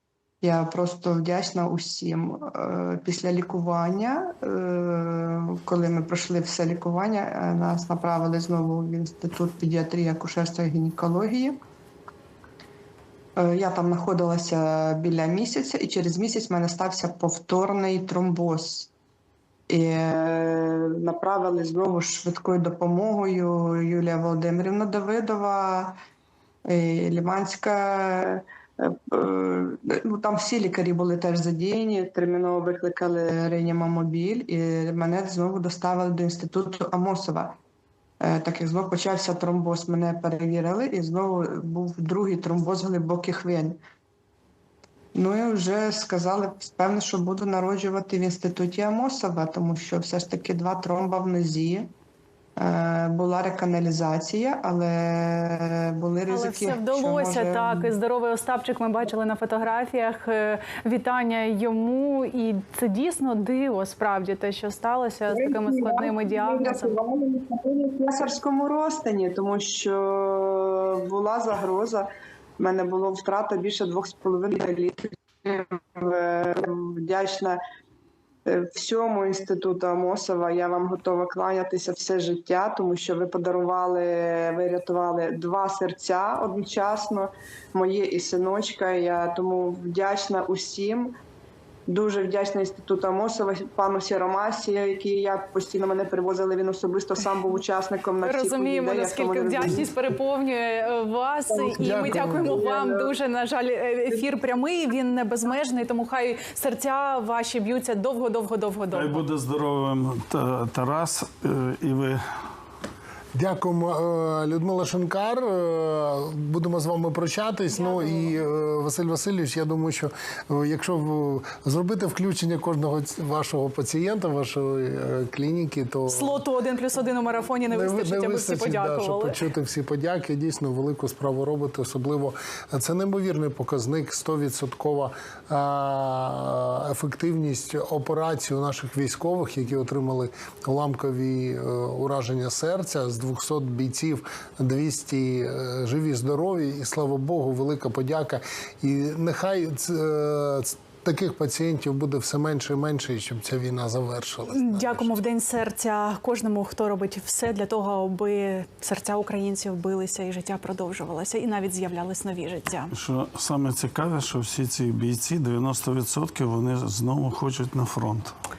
Я просто вдячна усім. Е, Після лікування, е, коли ми пройшли все лікування, е, нас направили знову в інститут педіатрії, акушерства і гінекології. Я там знаходилася біля місяця, і через місяць в мене стався повторний тромбоз. І направили знову швидкою допомогою Юлія Володимирівна Давидова, Ліманська. Е, е, Ну, там всі лікарі були теж задіяні. Терміново викликали реанімомобіль, і мене знову доставили до інституту Амосова. Е, Так як знову почався тромбоз, мене перевірили, і знову був другий тромбоз глибоких вен. Ну і вже сказали, певно, що буду народжувати в інституті Амосова, тому що все ж таки два тромба в нозі. Е, Була реканалізація, але були ризики. Але все вдалося може- так. І здоровий Остапчик ми бачили на фотографіях. Е, Вітання йому, і це дійсно диво, справді те, що сталося з такими складними діагнозами. В кесарському розтині, тому що була загроза. У мене було втрата більше 2,5 літрів. Е, Вдячна всьому інституту Амосова. Я вам готова кланятися все життя, тому що ви подарували, ви два серця одночасно, моє і синочка. Я тому вдячна усім. Дуже вдячна інституту Амосова, пану Сіромасі, який я постійно мене привозили. Він особисто сам був учасником на всіх розуміємо, наскільки вдячність переповнює е, вас, і ми Дякую. дякуємо вам дуже. На жаль, е, ефір прямий, він не безмежний, тому хай серця ваші б'ються довго, довго, довго, Хай буде здоровим Та- Тарас е, і ви. Дякуємо, е, Людмила Шинкар. Е, Будемо з вами прощатись. Ну і е, Василь Васильович, я думаю, що якщо зробити включення кожного вашого пацієнта, вашої клініки, то Слоту один плюс один у марафоні не ви- вистачить, аби всі вистачить, да, щоб подякували. почути всі подяки. Дійсно, велику справу робите. Особливо це неймовірний показник, 100% е, ефективність операцій у наших військових, які отримали уламкові ураження серця. З 200 бійців 200 е, живі, здорові, і слава Богу, велика подяка. І нехай е, таких пацієнтів буде все менше і менше, і щоб ця війна завершилась. Дякуємо в день серця кожному, хто робить все для того, аби серця українців билися і життя продовжувалося, і навіть з'являлись нові життя. Що саме цікаве, що всі ці бійці, 90% вони знову хочуть на фронт